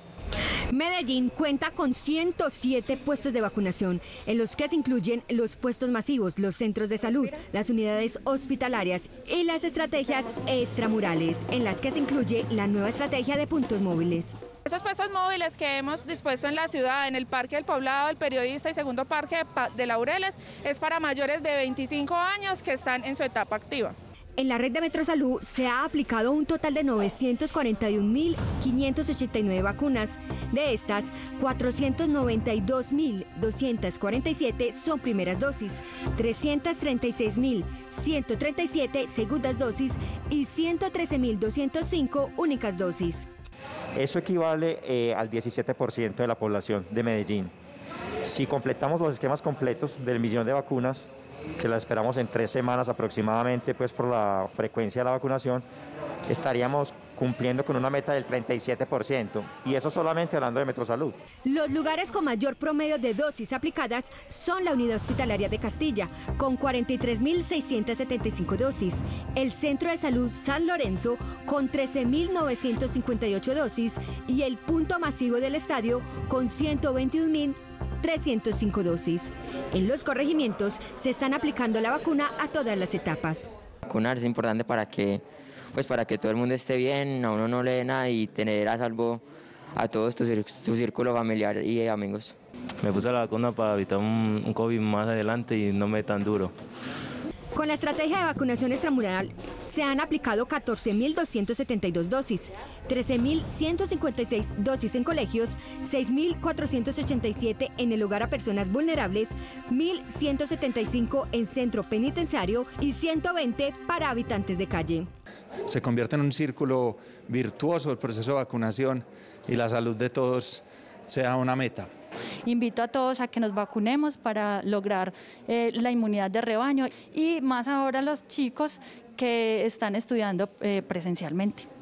Medellín cuenta con 107 puestos de vacunación, en los que se incluyen los puestos masivos, los centros de salud, las unidades hospitalarias y las estrategias extramurales, en las que se incluye la nueva estrategia de puntos móviles. Esos puestos móviles que hemos dispuesto en la ciudad, en el Parque del Poblado, el Periodista y segundo Parque de Laureles, es para mayores de 25 años que están en su etapa activa. En la red de Metrosalud se ha aplicado un total de 941.589 vacunas. De estas, 492.247 son primeras dosis, 336.137 segundas dosis y 113.205 únicas dosis. Eso equivale eh, al 17% de la población de Medellín. Si completamos los esquemas completos del millón de vacunas, que la esperamos en tres semanas aproximadamente, pues por la frecuencia de la vacunación, estaríamos cumpliendo con una meta del 37%, y eso solamente hablando de Metrosalud. Los lugares con mayor promedio de dosis aplicadas son la Unidad Hospitalaria de Castilla, con 43.675 dosis, el Centro de Salud San Lorenzo, con 13.958 dosis, y el punto masivo del estadio, con 121.000 305 dosis. En los corregimientos se están aplicando la vacuna a todas las etapas. Vacunar es importante para que, pues para que todo el mundo esté bien, a uno no le dé nada y tener a salvo a todos tu, su círculo familiar y amigos. Me puse la vacuna para evitar un, un COVID más adelante y no me tan duro. Con la estrategia de vacunación extramural se han aplicado 14.272 dosis, 13.156 dosis en colegios, 6.487 en el hogar a personas vulnerables, 1.175 en centro penitenciario y 120 para habitantes de calle. Se convierte en un círculo virtuoso el proceso de vacunación y la salud de todos sea una meta. Invito a todos a que nos vacunemos para lograr eh, la inmunidad de rebaño y más ahora los chicos que están estudiando eh, presencialmente.